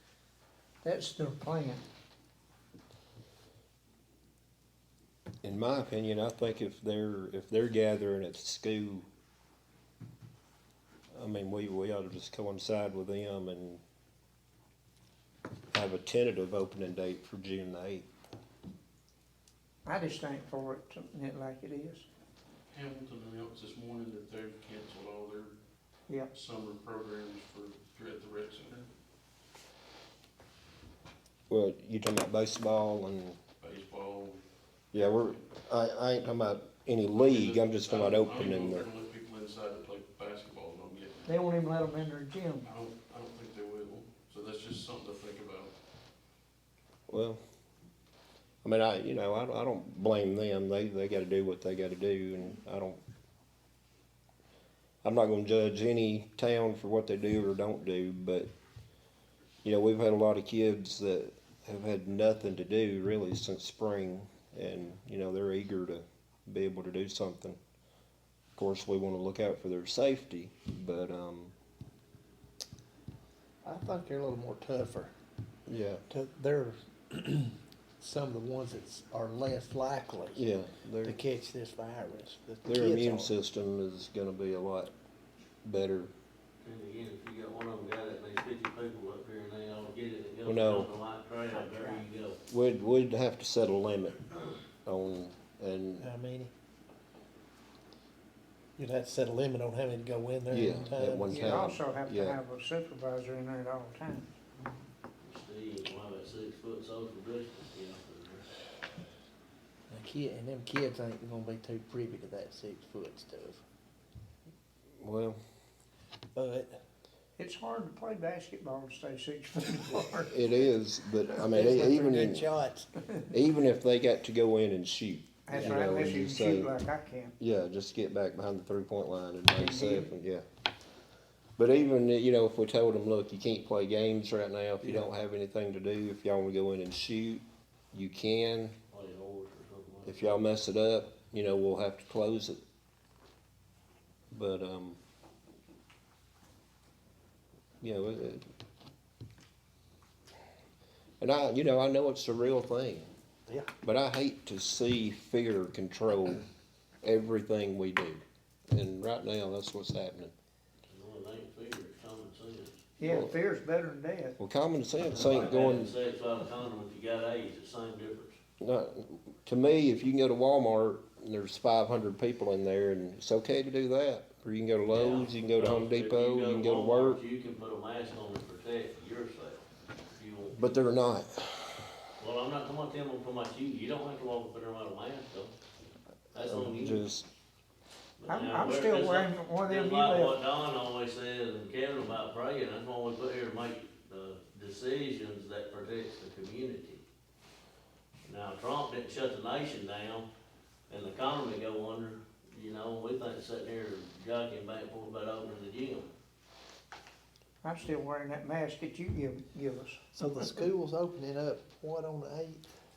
That's their plan. In my opinion, I think if they're, if they're gathering at school, I mean, we, we ought to just coincide with them and have a tentative opening date for June the eighth. I just think for it, something it like it is. Hamilton announced this morning that they've canceled all their Yeah. summer programs for, throughout the rec center, Well, you talking about baseball and, baseball. yeah, we're, I, I ain't talking about any league, I'm just talking about I don't- opening the, I don't even know if they're gonna let people inside to play basketball, don't get, They won't even let them in their gym. I don't, I don't think they will, so that's just something to think about. well, I mean, I, you know, I, don't- I don't blame them, they, they gotta do what they gotta do, and I don't, I'm not gonna judge any town for what they do or don't do, but, you know, we've had a lot of kids that have had nothing to do really since spring, and, you know, they're eager to be able to do something. Of course, we wanna look out for their safety, but, um, I think they're a little more tougher. yeah, To- They're some of the ones that are less likely yeah, they're. to catch this virus. that the Their kids immune are. system is gonna be a lot better. And again, if you got one of them got it, and there's fifty people up here and they all get it, it Well, goes no. down the white trail, there you go. We'd, we'd have to set a limit on, and, How many? You'd have to set a limit on how many go in there Yeah, at one at time. one You'd time. also have to yeah. have a supervisor in there at all times. Steve, why that six foot social distance, you know? A kid, and them kids ain't gonna be too privy to that six foot stuff. well, But It's hard to play basketball and stay six feet apart. it is, but I mean, they're e- even, good in- shots. even if they got to go in and shoot, That's You right, know, unless you you can say- shoot like I can. yeah, just get back behind the three point line and make Mhm. seven, yeah. But even, you know, if we told them, look, you can't play games right now, if you Yeah. don't have anything to do, if y'all wanna go in and shoot, you can. Play horse or something like that. If y'all mess it up, you know, we'll have to close it. But, um, you know, it, it- and I, you know, I know it's a real thing. Yeah. But I hate to see fear control everything we do. And right now, that's what's happening. And the only thing that figures common sense. Yeah, Well- fear's better than death. Well, common sense Like ain't having going, Sex without a condom, if you got AIDS, it's same difference. not, to me, if you can go to Walmart and there's five hundred people in there and it's okay to do that. Or you can go to Lowe's, you can go to Yeah. Home If you Depot, you can go to Walmart, work. You can put a mask on to protect yourself. If you want, But they're not. well, I'm not talking about them, I'm talking about you, you don't have to walk up there without a mask though. That's on you. Just, I'm- Now, I'm where- still it's wearing like- one of them it's you like left. What Don always says, and Kevin about praying, that's why we put here to make the decisions that protects the community. Now, Trump didn't shut the nation down, and the economy go under, you know, we think sitting here jockeying back and forth about opening the gym. I'm still wearing that mask that you give, give us. So the school's opening up, what, on the eighth?